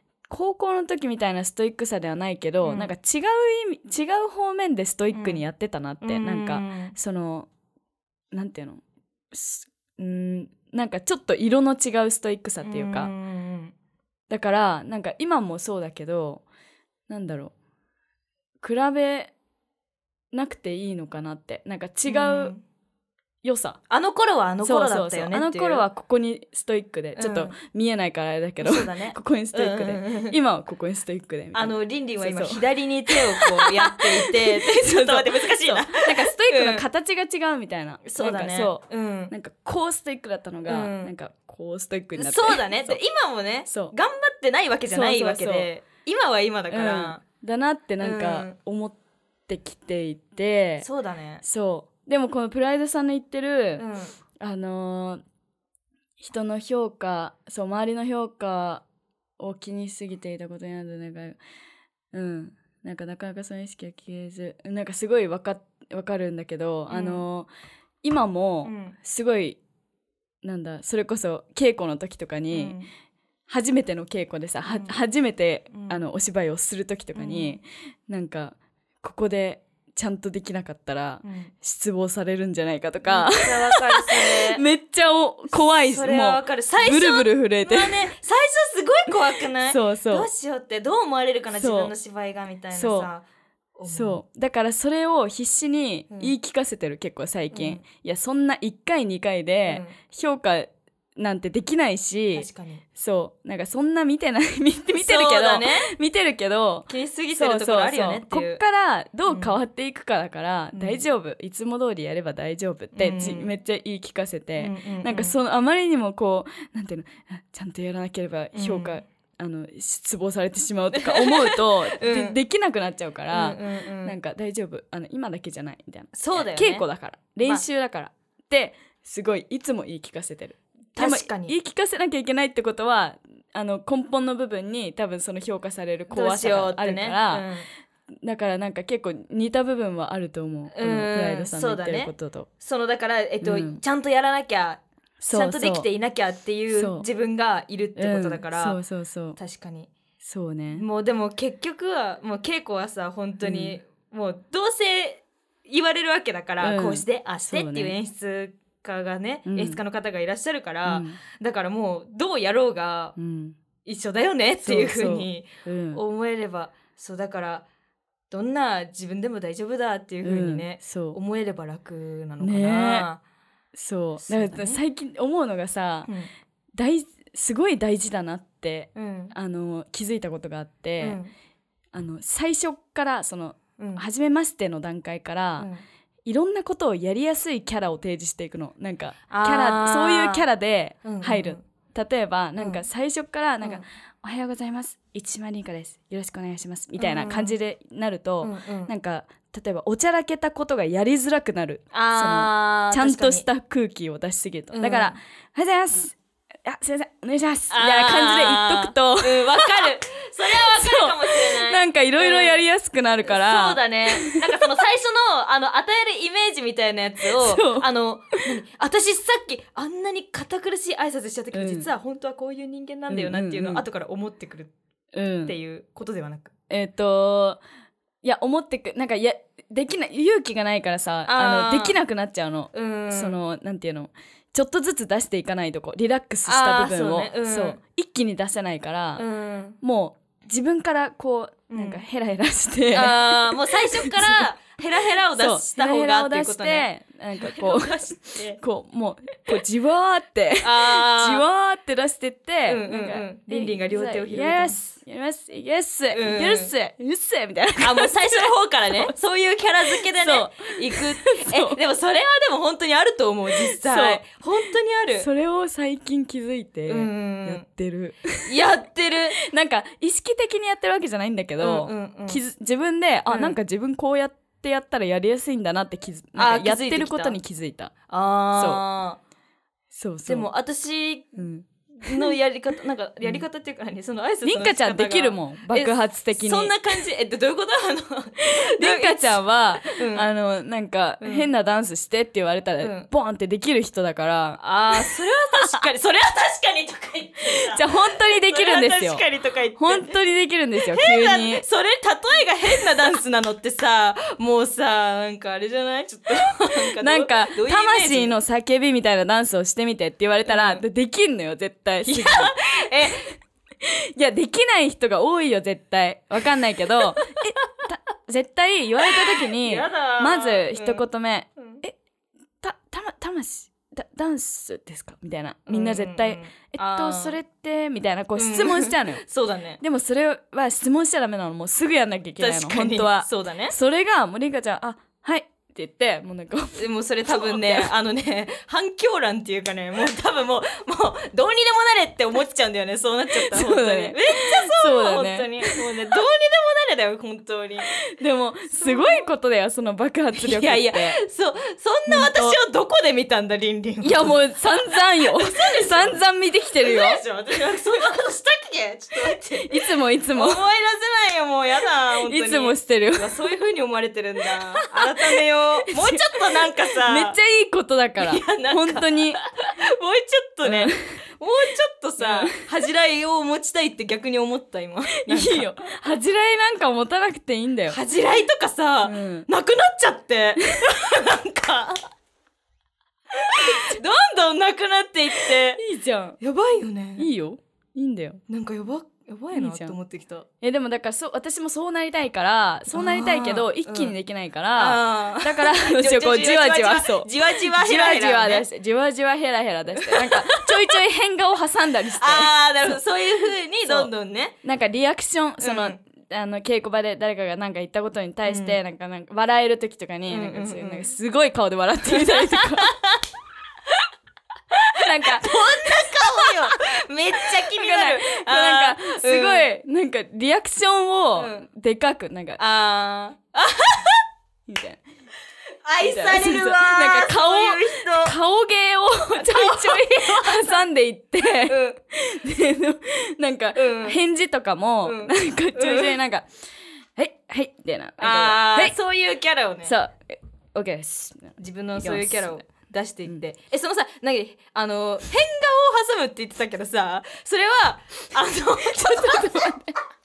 高校の時みたいなストイックさではないけど、うんなんか違う意味違う方面でストイックにやってたなっうて、なんかそのなんていうのすうんなんかちょっと色の違うストイックさっていうか、んだからなんか今もそうだけどなんだろう比べなくていいのかなってなんか違うん良さ、あの頃はあの頃だったよねあっのていう頃はここにストイックで、うんちょっと見えないからあれだけどそうだねここにストイックで、うん今はここにストイックでみたあいな。のリンリンは今そうそう左に手をこうやってい てちょっと待って難しいそうななんかストイックの形が違うみたいな、そうだなね、んかそうんう、なんかこうストイックだったのが、うんなんかこうストイックになってそうだねそうで今もねそう頑張ってないわけじゃないわけそうそうで今は今だから、だなってなんうかん思ってきていて、そうだねそうでもこのプライドさんの言ってる、うんあのー人の評価そう周りの評価を気にしすぎていたことになるなんかうんなんかなかなかその意識は消えずなんかすごいわかわかるんだけど、うんあのー今もうんすごい、なんだそれこそ稽古の時とかに、初めての稽古でさ、はうん初めて、うんあのお芝居をする時とかに、なんかここでちゃんとできなかったらうんうん失望されるんじゃないかとかめっ、ちゃわかるそれ めっちゃお怖いそれはもわうかる最ブ初ルはブル震えて、ね最初すごい怖くな いそうどそううしようってどう思われるかな自そう分の芝居がみたいなそうさ思そうだからそれを必死にうん言い聞かせてる、結構最近、うんいやそんな1回2回うで評価なんてできないんし、確かにそうなんかそんな見てない 見て見てるそけうだど、ね見てるけど気にしすぎてるところあるよねってこいっうからどう変わっていくかだから、うん大丈夫いつも通りやれば大丈夫って、うんじめっちゃ言い聞かせて、ううなんかそのあまりにもこうなんていうのあちゃんとやらなければ評価、うんあの失望されてしまうとか思うと、 うんでできなくなっちゃうから、うんうんうんなんか大丈夫あの今だけじゃないみたいなそうだよね稽古だから練習だから、ってすごいいつも言い聞かせてるでも確かに言い聞かせなきゃいけないってことはあの根本の部分に多分その評価されるど怖うしさようがっあてるかねら、うんだからなんか結構似た部分はあると思う、このプライドさんの言ってることと。そのだからえっとうんちゃんとやらなきゃちそうゃんとできていなきゃっていそうう自分がいるってことだかうらんそうそうそう確かにそうねもうでも結局はもう稽古はさ本当にもうどうせ言われるわけだから、うんこうしてああしてってそういうね演出家がね、うん演出家の方がいらっしゃるから、うんだからもうどうやろうがうん一緒だよねっていうふうにうん思えればそうだからどんな自分でも大丈夫だっていうふうにうんね、そう思えれば楽なのかねな。そうそうだだねから最近思うのがさ、うん大すごい大事だなってうんあの気づいたことがあって、うんあの最初からそのうん初めましての段階から、うんいろんなことをやりやすいキャラを提示していくのなんかキあーャラそういうキャラでうんうんうん入る、例えばなんうかん最初からなんか、うんおはようございます一島凛香ですよろしくお願いしますみたいな感じでなると、うんうんなんか例えばおちゃらけたことがやりづらくなるあーちゃんとし確かた空気を出しすぎると、うんだから「おはようございます、あすいませんお願いします」みにたいな感じで 言っとくと、あーうんわかるそれはわかるかもしれないなんかいろいろやりやすくなるから、そうだねなんかその最初のあの与えるイメージみたいなやつそうをあの何私さっきあんなに堅苦しい挨拶しちゃったけど、うん実は本当はこういう人間なんだよなっていううんうんうのんを後から思ってくるうんっていうことではなく、えっ、といや思ってくなんかいやできない勇気がないからさああーのできなくなっちゃうの、うんそのなんていうのちょっとずつ出していかないとこリラックスした部分をあーそうねうん一気に出せないから、うんもう自分からこうなんかうんヘラヘラして、あーもう最初からヘラヘラを出そうした方がっヘていラヘラをう出こしとねてなんかこヘラヘラを出して うこうもうこうじわーってあーじわーって出してって、うんうんうんなんかリンリンが両手を広げてイエスイエスイエスイんうんエスイエスみたいな感じあもう最初の方からね そういうキャラ付けでねそう行くそうえでもそれはでも本当にあると思う実際本当にあるそれを最近気づいてうんうんやってる、やってるなんか意識的にやってるわけじゃないんだけど、うんうんうん気づ自分であ、うんなんか自分こうやっってやったらやりやすいんだなって気づあなーんか気やっづいてきてたることに気づいたああそうそうでも私うんのやり方なんかやり方っていうか何その挨拶のりんかちゃんできるんもん爆発的にそんな感じえどどういうこと あのりんかちゃんは、うんあのなんか、うん変なダンスしてって言われたら、うんボンってできる人だからあーそれは確か にそれは確かにとか言ってたじゃあ本当にできるんですよそれは確かにとか言って本当にできるんですよ急にそれ例えが変なダンスなのってさ もうさなんかあれじゃないちょっとなんかど なんかうどういうイメージ魂の叫びみたいなダンスをしてみてって言われたら、うんでできんのよ絶対いやえいやできない人が多いよ絶対わかんない けどえた絶対言われた時にやだーまず一言目うんうんえ「たたま魂だダンスですか?」みたいな みんな絶対「うんうんうんえっあーとそれって」みたいなこううん質問しちゃうの よ、そうだねでもそれは質問しちゃダメなのもうすぐやんなきゃいけないの確かに本当はそうだねそれがもうりんかちゃん「あはい」って言ってもうなんかでも それ多 分ねあのね反響欄っていうかねもう多分もうもうどうにでもなれって思っちゃうんだよねそうなっちゃったそ本当うにだめっねちゃそうそうだね本当にもうねどうにでもなれだよ本当にでもすごいことだよその爆発力っていやいやそうそんな私をどこで見たんだりんりんいやもう散々 よ散々見てきてうるよでしょ私はそんなことしたっけちょっと待っていつもいつも思い出せないよもうやだ本当にいつもしてるよめっうわそういう風に思われてるんだ改め ようもうちょっとなんかさちゃいいことだからいやなんか本当にもうちょっとね、もうちょっとさ、恥じらいを持ちたいって逆に思った今。なんかいいよ恥じらいなんか持たなくていいんだよ恥じらいとかさ、うんなくなっちゃって。なん か、どんどんなくなっていって。いいじゃんやばいよね。いいよいいんだよなんかやば、やばいないいじとゃん思ってきた。えでもだからそう私もそうなりたいからそうなりたいけどあー一気にできないから、あだ からどうしようこうじわじわそうじわじわじヘラわヘじラわね出してじわじわヘラヘラ出してなんかちょいちょい変顔挟んだりしてあーなるほどそういう風にどんどんねなんかリアクションその、うんあの稽古場で誰かがなんか言ったことに対して、うんなんかなんか笑える時とかに、うんうんなうんんかそういうなんかすごい顔で笑ってみたり とかなんか顔 よめっちゃ気にななんるかなんかあーすごうい、んなんかリアクショうンんをでかくなんか、あみたいなー愛されるわーなんか顔そういう顔芸 をちょいちょい挟んでいって人 でなんかうん返事とかも、うんなんかちょいちょいなんか「はいはい」みたいななんかあはあいそういうキャラをねそうえ OK です」自分のそういうキャラをいき出していって、えそのさなにあの変顔を挟むって言ってたけどさそれはあのちょっと待って